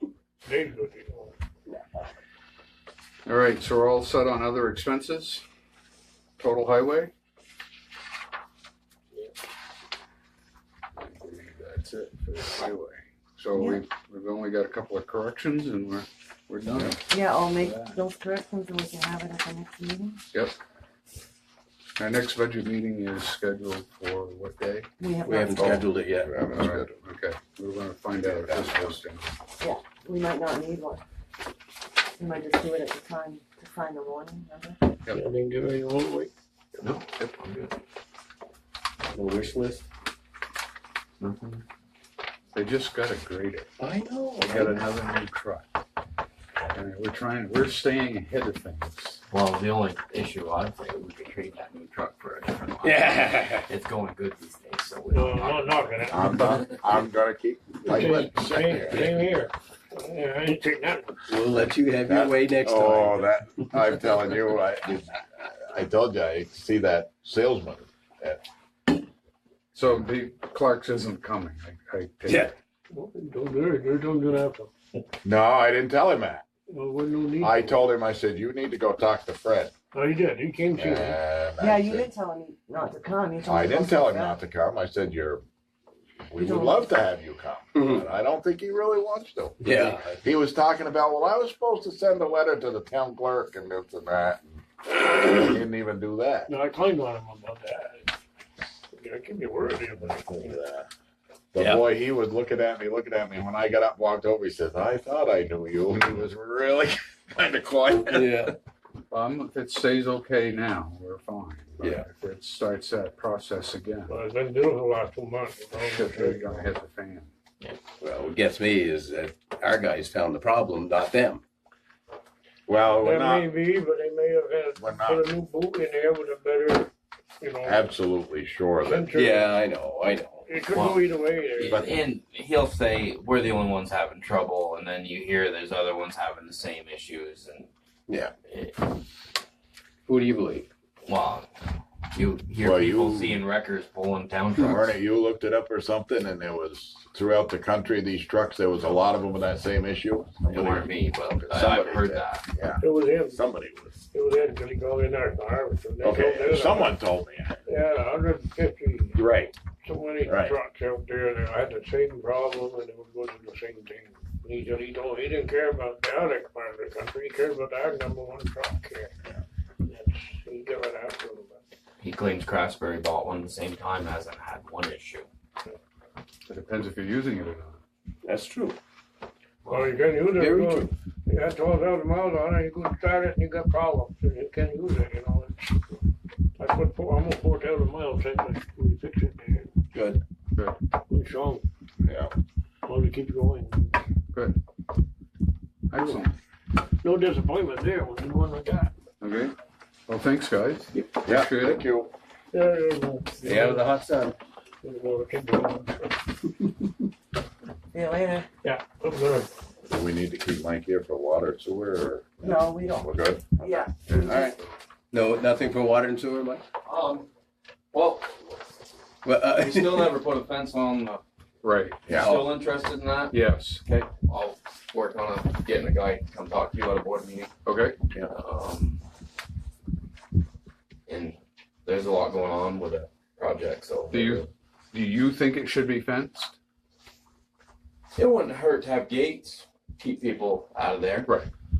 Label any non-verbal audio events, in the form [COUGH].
take one. All right, so we're all set on other expenses? Total highway? That's it for the highway. So we, we've only got a couple of corrections and we're, we're done. Yeah, I'll make those corrections and we can have it at the next meeting. Our next budget meeting is scheduled for what day? We [LAUGHS] have, We haven't not- scheduled it yet. We haven't scheduled, Okay, we're gonna find out if this posting. we might not need one. We might just do it at the time to find the warning, remember? Yep. I mean, give it a little wait. No, yep, I'm good. The wish list. Mm-hmm. They just got a grader. I know. They got another new truck. And we're trying, we're staying ahead of things. Well, the only issue I think we could trade that new truck for a different one. Yeah. It's going good these days, so we No, no, not gonna. I'm gonna, I'm gonna keep. I would. Same, same here. Yeah, I ain't taking that. one. We'll let you have your That- way next Oh, time. that, I'm telling you, I, I told you, I see that salesman. So the Clark's isn't coming. I, I take it. Yeah. Well, Don't do it, you don't do that. one. No, I didn't tell him that. Well, what no need. I for it. told him, I said, you need to go talk to Fred. Oh, he did, he came to And me. I Yeah, you said- did tell him not to come. You told I him didn't to tell him come. not to come. I said, you're, we You would don't- love to have [LAUGHS] you come. Mhm. And I don't think he really wants to. Yeah. He was talking about, well, I was supposed to send a letter to the town clerk and this and that. and He didn't even do that. No, I claimed on him about that. Yeah, give me a word here, but I And, can't. uh, The Yeah. boy, he was looking at me, looking at me. When I got up, and walked over, he says, I thought I knew you. [LAUGHS] And he was really kind of quiet. [LAUGHS] Yeah. Um, if it stays okay now, we're fine. But Yeah. If it starts that process again, Well, I've been doing it the last two months. you know, shit, they're gonna and hit the fan. Well, what gets me is that our guys found the problem, not them. Well, we're That may not, be, but they may have we're had, put not a new boot in there with a better, you know. absolutely sure that, sensor. Yeah, I know, I know. It could go either way there. But- and he'll say we're the only ones having trouble, and then you hear there's other ones having the same issues, and Yeah. it, Who do you believe? well, you hear Well, people you- seeing wreckers pulling town trucks. Ernie, you looked it up or something, and there was throughout the country, these trucks, there was a lot of them with that same issue. It weren't me, but I, I've Somebody heard did. that. It was him, Somebody was. it was him, because he called in our car. so they don't Okay, do that. someone told me. Yeah, hundred and fifty, Right. so many Right. trucks out there that had the same problem and they would go through the same thing. He said he don't, he didn't care about the other part of the country, he cared about our number one truck here. That's, he give it out to them. He claims Craftsbury bought one at the same time, hasn't had one issue. It depends if you're using it or not. That's true. Well, you can use it, Very well, you got twelve thousand miles on it, you could start it and you got problems, and you can't use it, you know. it's- I put four, almost four thousand miles in, but we fixed it there. Good. Good. We shown, Yeah. well, to keep going. Excellent. No disappointment there with the one we got. Okay. Well, thanks, guys. Yeah, Appreciate it. thank you. Yeah, yeah, well, Stay out of the hot sun. we're gonna keep going. See you later. Yeah, I'm gonna Do we need to keep Mike here for water sewer or? No, we don't. We're good? Yeah. All right. No, nothing for water and sewer, Mike? Um, well, Well, uh, [LAUGHS] we still never put a fence on. Uh, Right. Yeah. Still interested in that? Yes. Okay, I'll work on it, getting a guy to come talk to you at a board meeting. Okay. Um, and there's a lot going on with a project, so. Do you- Do you think it should be fenced? It wouldn't hurt to have gates, keep people out of there.